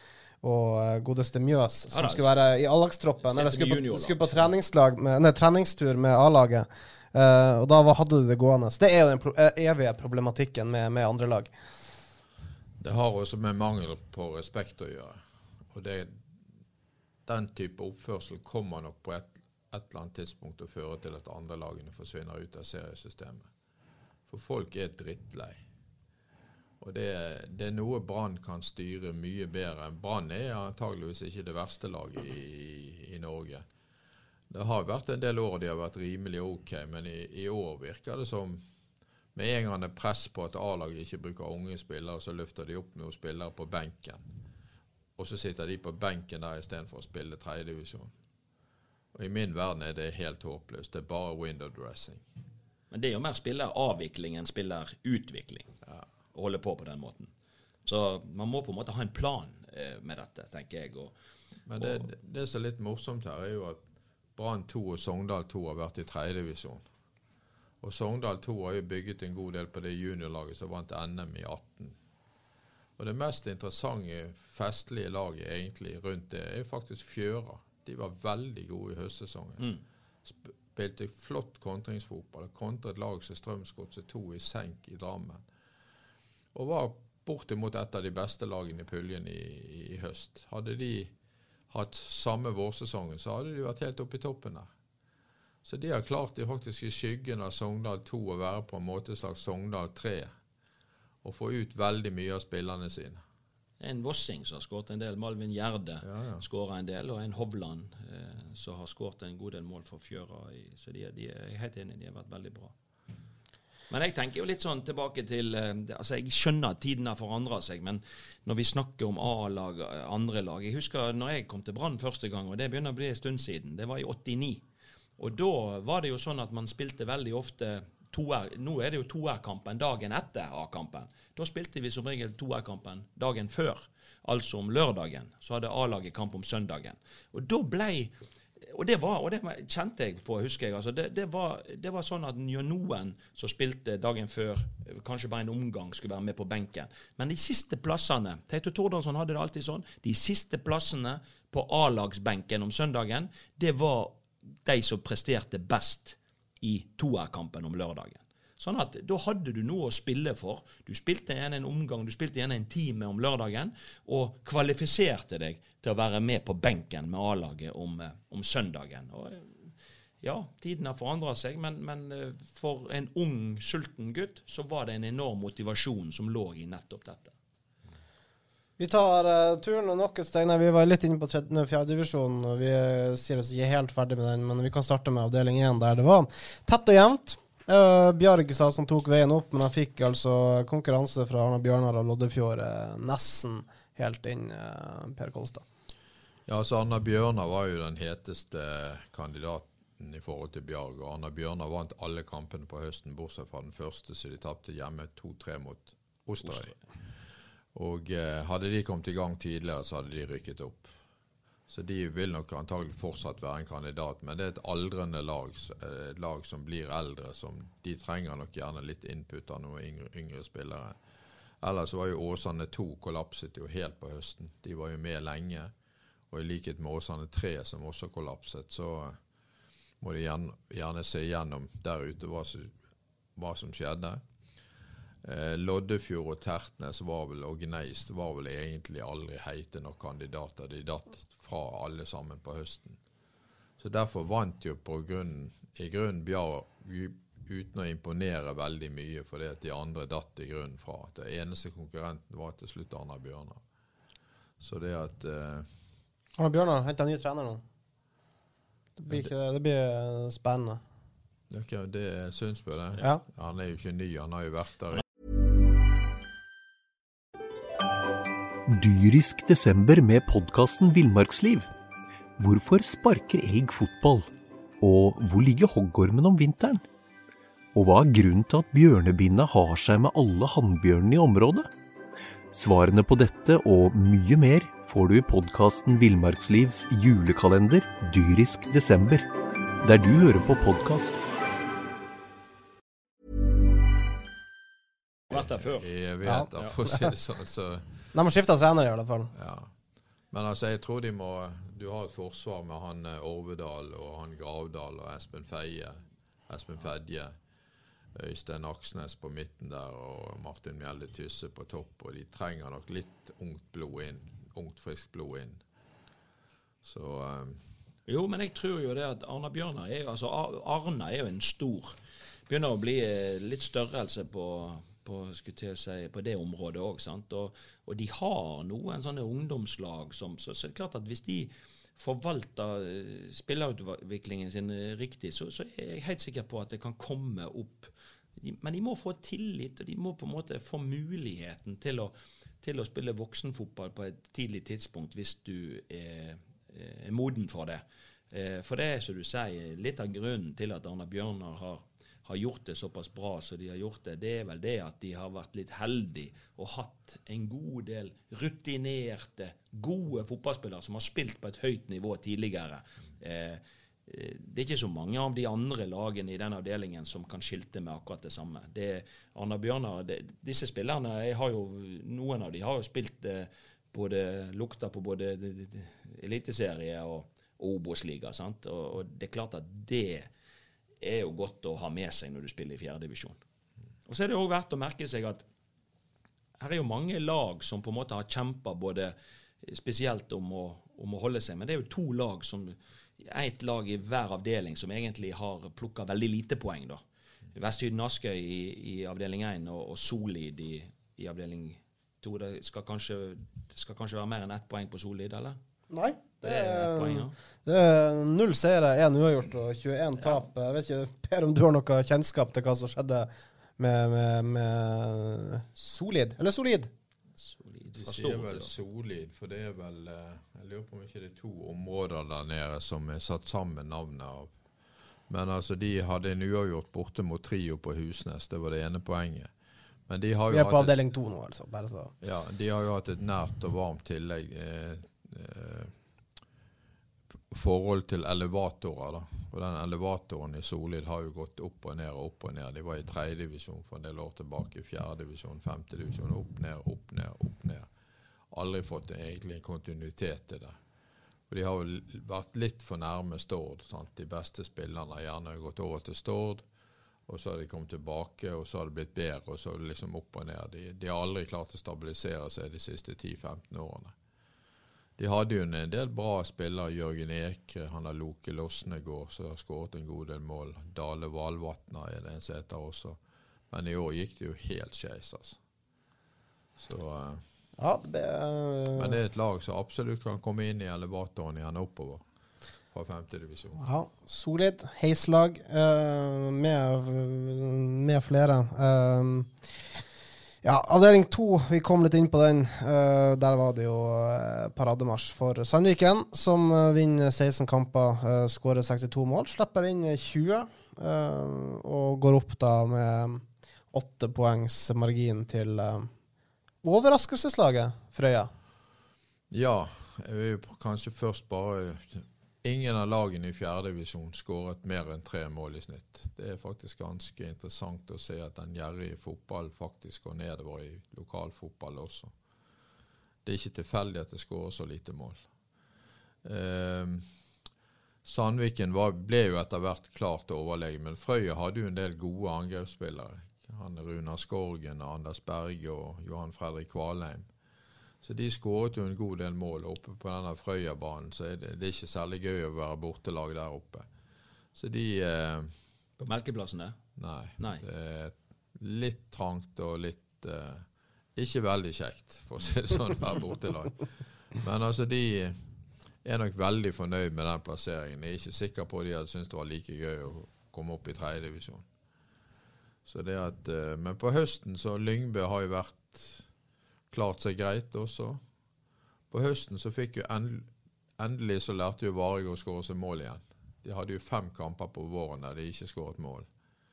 og uh, godeste Mjøs, som da, skulle være i A-lagstroppen. Eller skulle på, skulle på treningslag med, nei, treningstur med A-laget. Uh, og da hadde du det gående. Så det er jo den pro eh, evige problematikken med, med andre lag. Det har også med mangel på respekt å gjøre. Og det, den type oppførsel kommer nok på et, et eller annet tidspunkt til å føre til at andre lagene forsvinner ut av seriesystemet. For folk er drittlei. Og det, det er noe Brann kan styre mye bedre. Brann er antageligvis ikke det verste laget i, i Norge. Det har vært en del år de har vært rimelig OK, men i, i år virker det som med en gang det er press på at A-laget ikke bruker unge spillere, så løfter de opp noen spillere på benken. Og så sitter de på benken der istedenfor å spille tredjedivisjon. Og I min verden er det helt håpløst. Det er bare window dressing. Men det er jo mer spilleravvikling enn spillerutvikling Ja. Å holde på på den måten. Så man må på en måte ha en plan eh, med dette, tenker jeg. Og, Men det, og, det som er litt morsomt her, er jo at Brann 2 og Sogndal 2 har vært i tredjedivisjon. Og Sogndal 2 har jo bygget en god del på det juniorlaget som vant NM i 18. Og det mest interessante, festlige laget egentlig rundt det, er faktisk Fjøra. De var veldig gode i høstsesongen. Mm. Spilte flott kontringsfotball. Kontret lag som Strømsgodset 2 i senk i Drammen. Og var bortimot et av de beste lagene i puljen i, i, høst. Hadde de hatt samme vårsesongen, så hadde de vært helt oppe i toppen der. Så de har klart de faktisk i skyggen av Sogndal 2 å være på en måte slags Sogndal 3. Og få ut veldig mye av spillerne sine. en Vossing som har skåret en del. Malvin Gjerde Ja, ja. skåra en del. Og en Hovland eh, som har skåret en god del mål for Fjøra. I, så de, de jeg er helt enig, de har vært veldig bra. Men jeg tenker jo litt sånn tilbake til eh, altså Jeg skjønner at tiden har forandra seg, men når vi snakker om A-lag, eh, andre lag Jeg husker når jeg kom til Brann første gang, og det begynner å bli en stund siden. Det var i 89. Og da var det jo sånn at man spilte veldig ofte toer, Nå er det jo toerkampen dagen etter A-kampen. Da spilte vi som regel toerkampen dagen før. Altså om lørdagen. Så hadde A-laget kamp om søndagen. Og da blei og det, var, og det kjente jeg på, husker jeg. Altså det, det, var, det var sånn at noen som spilte dagen før, kanskje bare en omgang, skulle være med på benken. Men de siste plassene Teito Tordarsson hadde det alltid sånn. De siste plassene på A-lagsbenken om søndagen, det var de som presterte best i toerkampen om lørdagen. Sånn at Da hadde du noe å spille for. Du spilte igjen en omgang, du spilte igjen en time om lørdagen, og kvalifiserte deg til å være med på benken med A-laget om, eh, om søndagen. Og, eh, ja, tiden har forandra seg, men, men eh, for en ung, sulten gutt så var det en enorm motivasjon som lå i nettopp dette. Vi tar uh, turen nok et steg. Nei, vi var litt inne på fjerdedivisjon. Vi uh, sier oss ikke helt ferdig med den, men vi kan starte med avdeling 1 der det var tett og jevnt. Uh, Bjargstad som tok veien opp, men han fikk altså konkurranse fra Arna Bjørnar og Loddefjord uh, nesten helt inn, uh, Per Kolstad. Ja, altså Arne Bjørnar var jo den heteste kandidaten i forhold til Bjarg. Og Arne Bjørnar vant alle kampene på høsten, bortsett fra den første, så de tapte hjemme 2-3 mot Osterøy. Og eh, hadde de kommet i gang tidligere, så hadde de rykket opp. Så de vil nok antagelig fortsatt være en kandidat, men det er et aldrende lag, eh, et lag som blir eldre. som De trenger nok gjerne litt input av noen yngre, yngre spillere. Ellers var jo Åsane 2 kollapset jo helt på høsten. De var jo med lenge. Og i likhet med Åsane 3, som også kollapset, så må de gjerne, gjerne se igjennom der ute hva som, hva som skjedde. Eh, Loddefjord og Tertnes var vel, og Gneist var vel egentlig aldri heite nok kandidater. De datt fra alle sammen på høsten. Så derfor vant jo på grunnen, i grunnen Bjar uten å imponere veldig mye, fordi at de andre datt i grunnen fra. Det eneste konkurrenten var til slutt Arna Bjørnar. Så det at eh, Arna Bjørnar han ny trener nå. Det blir, ikke, det blir eh, spennende. Det ikke- det er Sundsbø, det. Ja. Han er jo ikke ny, han har jo vært der. Dyrisk desember med podkasten Villmarksliv. Hvorfor sparker elg fotball? Og hvor ligger hoggormen om vinteren? Og hva er grunnen til at bjørnebinna har seg med alle hannbjørnene i området? Svarene på dette og mye mer får du i podkasten Villmarkslivs julekalender Dyrisk desember, der du hører på podkast. Vært der før. i evigheter, for å si det sånn. Så, De har skifta trener, i alle fall. ja. Men altså, jeg tror de må Du har et forsvar med han eh, Orvedal og han Gravdal og Espen Feie. Espen Fedje. Øystein Aksnes på midten der og Martin Mjelde Tysse på topp. Og de trenger nok litt ungt blod inn. Ungt, friskt blod inn. Så um. Jo, men jeg tror jo det at Arna Bjørnar er jo altså Arna er jo en stor Begynner å bli eh, litt størrelse på, på, si, på det området òg. Og, og de har noen sånne ungdomslag som Så, så er klart at hvis de forvalter eh, spillerutviklingen sin eh, riktig, så, så er jeg helt sikker på at det kan komme opp Men de må få tillit, og de må på en måte få muligheten til å, til å spille voksenfotball på et tidlig tidspunkt hvis du er, er moden for det. Eh, for det er, som du sier, litt av grunnen til at Arna Bjørnar har har gjort det såpass bra som de har gjort det, det er vel det at de har vært litt heldige og hatt en god del rutinerte, gode fotballspillere som har spilt på et høyt nivå tidligere. Eh, eh, det er ikke så mange av de andre lagene i den avdelingen som kan skilte med akkurat det samme. Det, Arna Bjørnar, det, disse spillerne jo, Noen av de har jo spilt eh, både, lukta på både eliteserie og, og Obos-liga. Og, og det er klart at det er jo godt å ha med seg når du spiller i fjerdedivisjon. Og så er det òg verdt å merke seg at her er jo mange lag som på en måte har kjempa både spesielt om å, om å, holde seg, men det er jo to lag som ett lag i hver avdeling som egentlig har plukka veldig lite poeng. da. Vesthyden Askøy i, i, avdeling 1 og, og Solid i, i, avdeling 2. Det skal kanskje, skal kanskje være mer enn ett poeng på Solid, eller? Nei. Det er, det er null seire, én uavgjort og 21 tap. Ja. Jeg vet ikke, Per, om du har noe kjennskap til hva som skjedde med, med, med Solid? Eller Solid? Solid. De sier vel Solid, for det er vel eh, Jeg lurer på om ikke det er to områder der nede som er satt sammen navnet av. Men altså, de hadde en uavgjort borte mot Trio på Husnes. Det var det ene poenget. Men de har jo Vi er på avdeling to nå, altså. Bare så. Ja, de har jo hatt et nært og varmt tillegg. Eh, forhold til elevatorer. da. Og den elevatoren i Solid har jo gått opp og ned og opp og ned. De var i tredjedivisjon for en del år tilbake, i fjerdedivisjon, femtedivisjon. Opp, ned, opp, ned, opp, ned. Aldri fått egentlig en kontinuitet til det. Og De har jo vært litt for nærme Stord. Sant? De beste spillerne har gjerne gått over til Stord. Og så har de kommet tilbake, og så har det blitt bedre, og så liksom opp og ned. De, de har aldri klart å stabilisere seg de siste 10-15 årene. De hadde jo en del bra spillere. Jørgen Ekre, han har Loke Losnegård, som har skåret en god del mål. Dale Valvatna er det en som heter også. Men i år gikk det jo helt skeis, altså. Så uh, ja, det ble, uh, Men det er et lag som absolutt kan komme inn i elevatoren igjen oppover. Fra femtedivisjon. Ja, solid heislag uh, med, med, flere. Uh, ja, avdeling to, vi kom litt inn på den. Uh, der var det jo uh, parademarsj for Sandviken, som uh, vinner 16 kamper, uh, skårer 62 mål. Slipper inn 20 og går opp da med åtte poengs margin til overraskelseslaget Frøya. Ja, jeg vil kanskje først bare Ingen av lagene i fjerdedivisjon skåret mer enn tre mål i snitt. Det er faktisk ganske interessant å se at den gjerrige fotball faktisk går nedover i lokalfotball også. Det er ikke tilfeldig at det skårer så lite mål. Eh, Sandviken var, ble jo etter hvert klart overlegen, men Frøya hadde jo en del gode angrepsspillere. Han Runar Skorgen, Anders Berge og Johan Fredrik Kvalheim. Så de skåret jo en god del mål oppe på denne Frøyabanen, så det, det, er ikke særlig gøy å være bortelag der oppe. Så de eh, På Melkeplassen, det? Nei, nei. Det er litt trangt og litt eh, Ikke veldig kjekt, for å si det sånn, å være bortelag. Men altså, de er nok veldig fornøyd med den plasseringen. Jeg er ikke sikker på at de hadde syntes det var like gøy å komme opp i tredjedivisjon. Så det at, eh, Men på høsten så Lyngbø har jo vært klart seg greit også. På høsten så fikk jo endelig så lærte jo Varg å skåre seg mål igjen. De hadde jo fem kamper på våren der de ikke skåret mål.